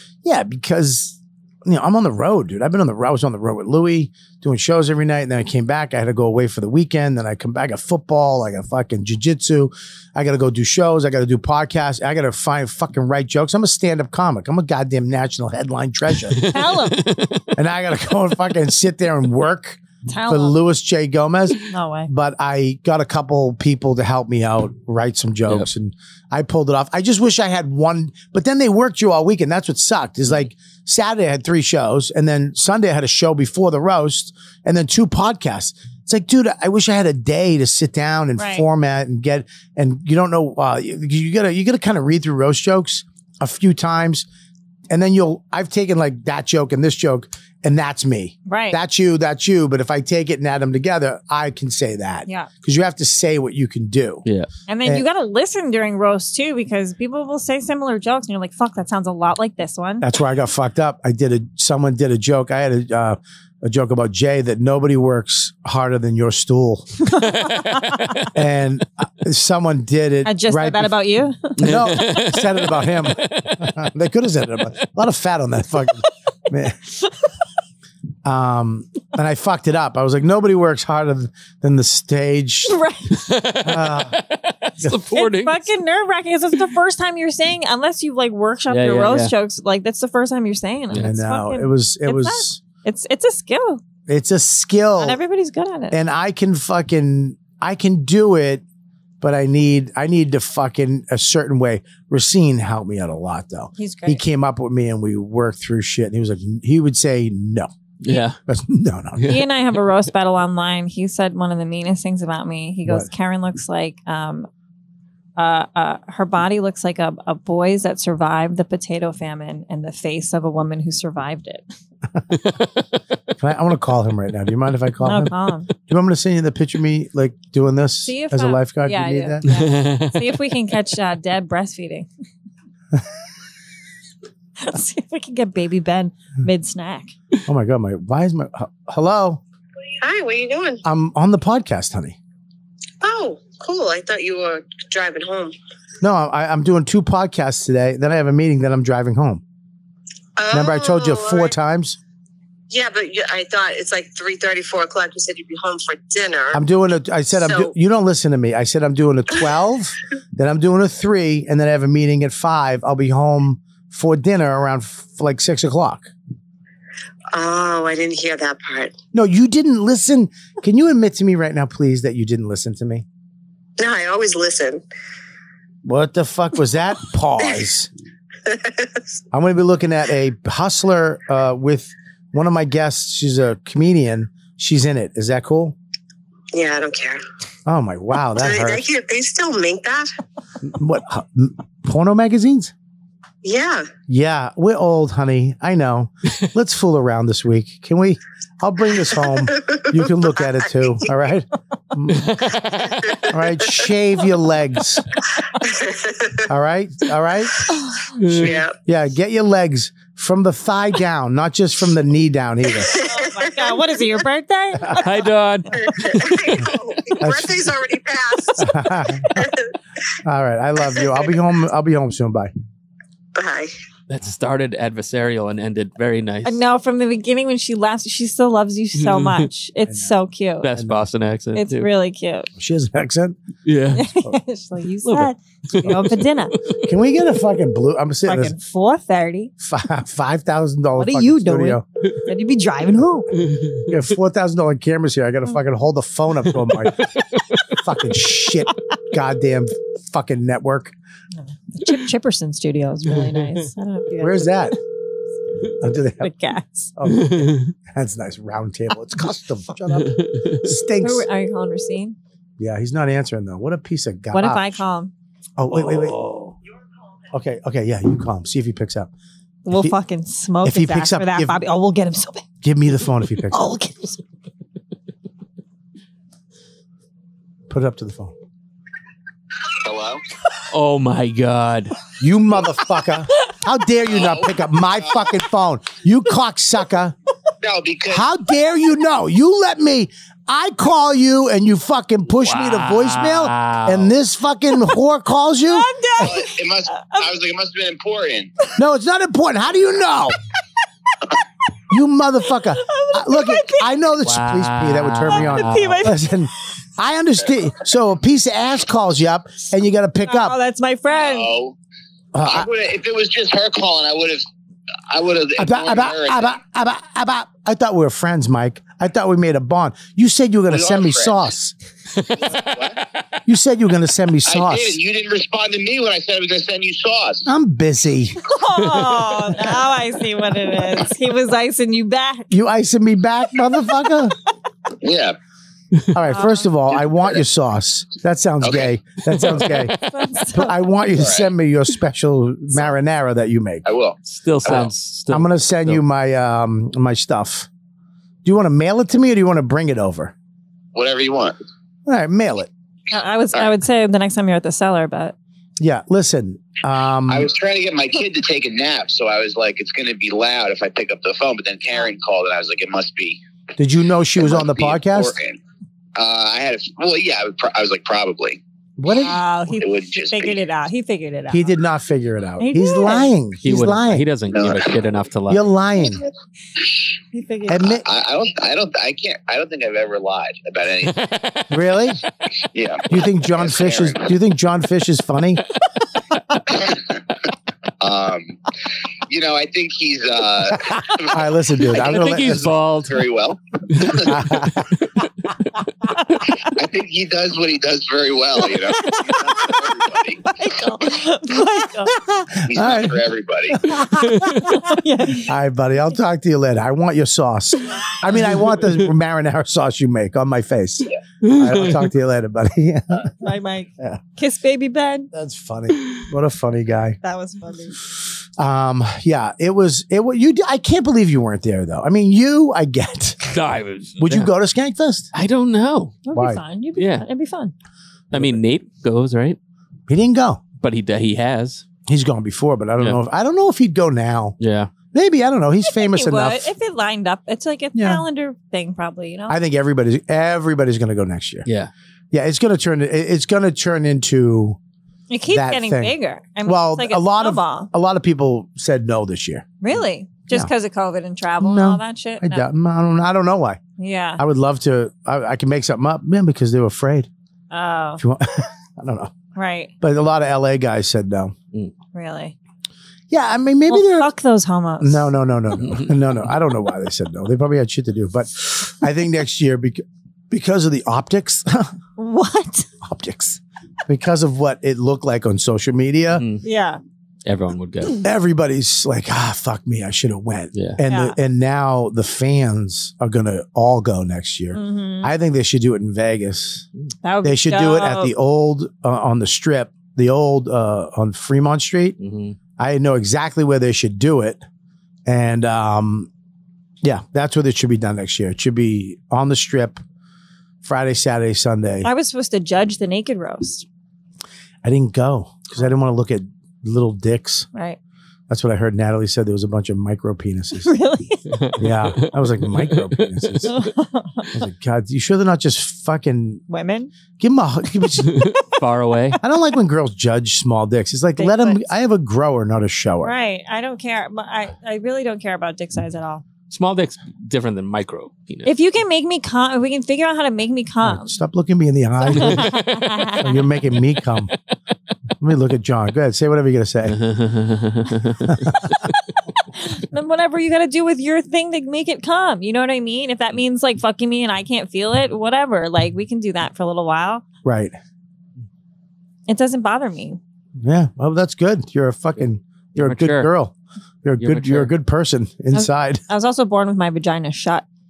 Yeah, because you know I'm on the road, dude. I've been on the road. I was on the road with Louis doing shows every night, and then I came back. I had to go away for the weekend. Then I come back. I got football. I got fucking jujitsu. I got to go do shows. I got to do podcasts. I got to find fucking write jokes. I'm a stand up comic. I'm a goddamn national headline treasure, Tell him. and I got to go and fucking sit there and work Tell for him. Louis J Gomez no way. but I got a couple people to help me out, write some jokes, and I pulled it off. I just wish I had one, but then they worked you all weekend. That's what sucked. Is like Saturday I had three shows, and then Sunday I had a show before the roast, and then two podcasts. It's like, dude, I wish I had a day to sit down and Right. format and get. And you don't know, uh, you, you gotta you gotta kind of read through roast jokes a few times, and then you'll. I've taken like that joke and this joke, and that's me Right. that's you, that's you. But if I take it and add them together, I can say that. yeah. Because you have to say what you can do. Yeah. And then And- you got to listen during roast too, because people will say similar jokes and you're like, fuck, that sounds a lot like this one. That's where I got fucked up. I did a, someone did a joke. I had a, uh, a joke about Jay that nobody works harder than your stool. and uh, someone did it. I just right said that about you. bef- No, said it about him. they could have said it about A lot of fat on that fucking. man. Um, and I fucked it up. I was like, nobody works harder th- than the stage. Uh, right. Supporting. It's fucking nerve wracking because it's the first time you're saying, unless you've like workshopped Yeah, your yeah, roast jokes, like that's the first time you're saying it. And it's, now fucking- it was, it it's was. not- it's it's a skill, It's a skill. and everybody's good at it. Oh. and I can fucking I can do it, but I need I need to fucking a certain way. Racine helped me out a lot though. He's He came up with me and we worked through shit and he was like he would say no. Yeah. That's- no, no. He and I have a roast battle online. He said one of the meanest things about me. He goes, What? Karen looks like um, uh, uh, her body looks like a, a boy's that survived the potato famine and the face of a woman who survived it. Can I, I want to call him right now. Do you mind if I call No, him? call him. Do you want me to send you the picture of me like doing this See if as a I- lifeguard? yeah, Do you need yeah. that? See if we can catch uh, Deb breastfeeding. See if we can get baby Ben mid snack. Oh my god, my why is my h- hello? Hi, what are you doing? I'm on the podcast, honey. Oh, cool. I thought you were driving home. No, I, I'm doing two podcasts today. Then I have a meeting. Then I'm driving home. Remember, I told you Oh, four alright. times. Yeah, but you, I thought it's like three thirty, four o'clock. You said you'd be home for dinner. I'm doing a. I said I'm. Do, So- you don't listen to me. I said I'm doing a twelve. then I'm doing a three, and then I have a meeting at five. I'll be home for dinner around f- like six o'clock. oh, I didn't hear that part. No, you didn't listen. Can you admit to me right now, please, that you didn't listen to me? No, I always listen. What the fuck was that? Pause. I'm going to be looking at a hustler uh, with one of my guests. She's a comedian. She's in it. Is that cool? yeah, I don't care. Oh my wow, that they, they, hurt. can't, they still make that? What huh, m- porno magazines? Yeah. Yeah, we're old, honey. I know. Let's fool around this week, can we? I'll bring this home. You can look at it too. All right. All right. Shave your legs. All right. All right. yeah. Yeah. Get your legs from the thigh down, not just from the knee down either. Oh my God. What is it, your birthday? Hi, Don. I know. Birthday's already passed. All right. I love you. I'll be home. I'll be home soon. Bye. Bye. That started adversarial and ended very nice. And no, from the beginning when she laughs, she still loves you so much. It's so cute. Best Boston accent. It's too. really cute. She has an accent. Yeah. Oh. She's like, you Little said you go for dinner. Can we get a fucking blue? I'm sitting Fucking this four thirty. five thousand dollars. What are you doing? Then you'd be driving home. We have four thousand dollar cameras here. I Hmm. gotta fucking hold the phone up to my fucking shit, goddamn fucking network. The Chip Chipperson Studio is really nice. I don't know if you guys Where's that? Oh, do they have, the cats. oh, that's nice. Round table. It's custom. Shut up. Stinks. Who- Are you calling Racine? Yeah, he's not answering though. What a piece of god. Ah. What if I call him? Oh wait, wait, wait. Okay, okay, yeah. You call him. See if he picks up. We'll he- fucking smoke if he his picks ass up- for that, if- Bobby. Oh, we'll get him so bad. Give me the phone if he picks Oh, up. we'll get him so bad. Put it up to the phone. Hello? oh my God. You motherfucker. How dare you not pick up my fucking phone? You cocksucker. No, because How dare you know? You let me. I call you and you fucking push me to voicemail, Wow. and this fucking whore calls you. uh, it must. I was like, it must have been important. No, it's not important. How do you know? You motherfucker! Uh, look, at, I know that. Wow. Please, P, that would turn me on. Pee my- Listen, I understand. So a piece of ass calls you up, and you got to pick Oh, up. that's my friend. No, I Uh, would. If it was just her calling, I would have. I would have. I, about, informed about, her. about, about, about. I thought we were friends, Mike. I thought we made a bond. You said you were going We to are send me friends. sauce. You said you were going to send me I sauce. did. You didn't respond to me when I said I was going to send you sauce. I'm busy. Oh, now I see what it is. He was icing you back. You icing me back, motherfucker? Yeah. All right. First of all, I want your sauce. That sounds Okay. gay. That sounds gay. But I want you to All right. send me your special marinara that you make. I will. Still sounds. Still, I'm gonna send you my um my stuff. Do you want to mail it to me or do you want to bring it over? Whatever you want. All right, mail it. I was. I would say the next time you're at the cellar, but Yeah. Listen. Um. I was trying to get my kid to take a nap, so I was like, it's going to be loud if I pick up the phone. But then Karen called, and I was like, it must be. did you know she it was must on the be podcast? important. Uh, I had a well, yeah. I, would pro- I was like, probably. What? Did, wow, he, It would he just figured be- it out. He figured it out. he did not figure it out. He He's did. lying. he He's wouldn't- He lying. doesn't No. give a shit enough to lie. You're lying. He figured it out. Admit. I, I don't. I don't. I can't. I don't think I've ever lied about anything. Really? yeah. Do you think John That's Fish is? Karen. Do you think John Fish is funny? Um, you know, I think he's uh, All right, listen, dude. I'm I gonna think let he's bald. very well. I think he does what he does very well. You know, He's not for everybody. Michael. Michael. He's All not right. for everybody. Oh, All right, buddy. I'll talk to you later. I want your sauce. I mean, I want the marinara sauce you make on my face. All right, I'll talk to you later, buddy. Bye, Mike. Yeah. Kiss baby Ben. That's funny. What a funny guy. That was funny. Um, yeah, it was. It was you. I can't believe you weren't there though. I mean, you. I get. Would you go to Skankfest? I don't know. It'd Why? be fun. You'd be Yeah. fun. It'd be fun. I mean, Nate goes right, He didn't go. but he he has. He's gone before, but I don't Yeah. know. If, I don't know if he'd go now. Yeah, Maybe I don't know. He's I think famous he would. enough. If it lined up, it's like a Yeah. calendar thing, probably. You know, I think everybody's everybody's going to go next year. yeah. Yeah, it's going to turn. it- It's going to turn into it keeps that getting thing. bigger. I mean, Well, it's like a lot of- snowball. a lot of people said no this year. really just Yeah. because of COVID and travel No, and all that shit. I No. doubt. I don't. I don't know why. Yeah. I would love to. I, I can make something up, man, because they were afraid. Oh, If you want, I don't know. right. But a lot of LA guys said no. Really. Yeah, I mean, maybe Well, they're. fuck those homos. No, no, no, no, no, no, no. I don't know why they said no. They probably had shit to do. But I think next year, because because of the optics, What? optics, because of what it looked like on social media, Mhm. Yeah. Everyone would go. everybody's like, ah, fuck me, I should have went. Yeah. And The, and now the fans are gonna all go next year. hmm I think they should do it in Vegas. That would They be should do it at dope. the old uh, on the strip, the old uh, on Fremont Street. hmm I know exactly where they should do it, and um, yeah, that's where it should be done next year. It should be on the strip, Friday, Saturday, Sunday. I was supposed to judge the naked roast, I didn't go because I didn't want to look at little dicks. right? That's what I heard. Natalie said there was a bunch of micro penises. Really? yeah, I was like micro penises. I was like, God, you sure they're not just fucking Women? give them a give 'em just Far away. I don't like when girls judge small dicks. It's like Big let them. butts. I have a grower, not a shower. Right. I don't care. But I, I really don't care about dick size at all. Small dick's different than micro. You know. If you can make me cum, if we can figure out how to make me cum. Stop looking me in the eye. Oh, You're making me come. Let me look at John. Go ahead, say whatever you're gonna say. then whatever you got to do with your thing to make it come. You know what I mean? If that means like fucking me and I can't feel it, whatever. Like we can do that for a little while. Right? It doesn't bother me. Yeah. Well, that's good. You're a fucking. You're, a Mature. good girl. You're a You're good. You're a mature. good person inside. I was also born with my vagina shut.